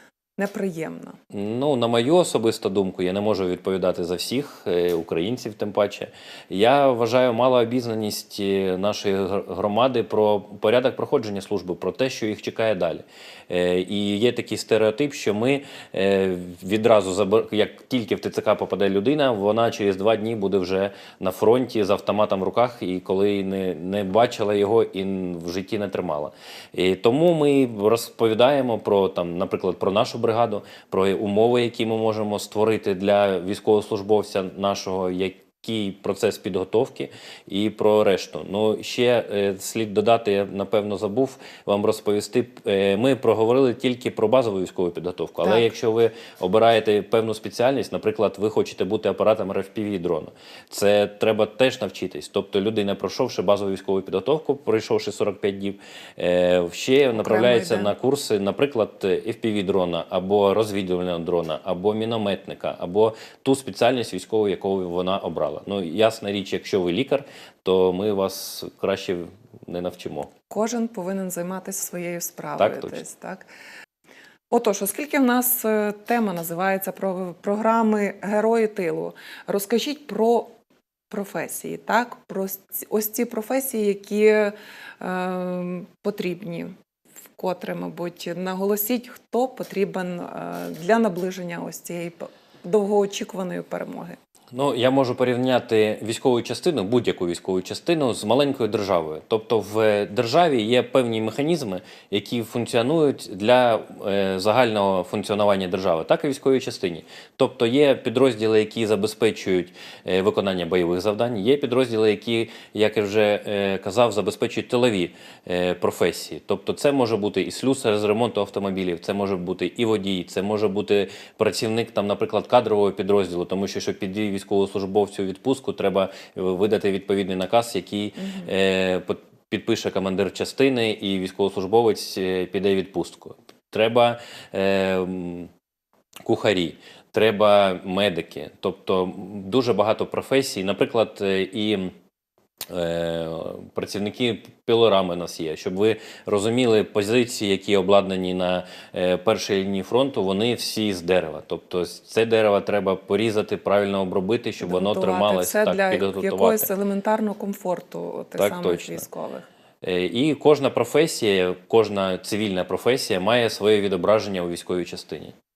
неприємна? Ну, на мою особисту думку, я не можу відповідати за всіх е, українців, тим паче. Я вважаю мала обізнаність е, нашої громади про порядок проходження служби, про те, що їх чекає далі. Е, І є такий стереотип, що ми відразу як тільки в ТЦК попаде людина, вона через два дні буде вже на фронті з автоматом в руках, і коли не, не бачила його і в житті не тримала. І тому ми розповідаємо про там, наприклад, про нашу бригаду, про умови, які ми можемо створити для військовослужбовця нашого, який процес підготовки, і про решту. Ну ще е, слід додати, я напевно забув вам розповісти. е, Ми проговорили тільки про базову військову підготовку, але Так. якщо ви обираєте певну спеціальність, наприклад, ви хочете бути оператором RFPV дрона, це треба теж навчитись. Тобто людина, пройшовши базову військову підготовку, пройшовши 45 діб, е, ще направляється йде. на курси, наприклад, FPV дрона або розвідувального дрона, або мінометника, або ту спеціальність військову, яку вона обрала. Ну ясна річ, якщо ви лікар, то ми вас краще не навчимо. Кожен повинен займатися своєю справою. Так, точно. десь, так? Отож, оскільки в нас е, тема називається про програми Герої тилу, розкажіть про професії, так? Про ось ці професії, які е, потрібні. Вкотре, мабуть, наголосіть, хто потрібен е, для наближення ось цієї довгоочікуваної перемоги. Ну, я можу порівняти військову частину, будь-яку військову частину з маленькою державою. Тобто, в державі є певні механізми, які функціонують для е, загального функціонування держави, так і військовій частині. Тобто є підрозділи, які забезпечують е, виконання бойових завдань, є підрозділи, які, як я вже е, казав, забезпечують тилові е, професії. Тобто, це може бути і слюсар з ремонту автомобілів, це може бути і водій, це може бути працівник, там, наприклад, кадрового підрозділу, тому що щоб підвів військовослужбовцю відпустку, треба е, видати відповідний наказ, який е, підпише командир частини, і військовослужбовець е, піде відпустку. Треба е, кухарі. Треба медики, тобто дуже багато професій. Наприклад, і Працівники пілорами у нас є, щоб ви розуміли позиції, які обладнані на е, першій лінії фронту, вони всі з дерева. Тобто це дерево треба порізати, правильно обробити, щоб воно трималося Це так для підготувати. якогось елементарного комфорту тих Так, самих точно. військових. Е, І кожна професія, кожна цивільна професія має своє відображення у військовій частині.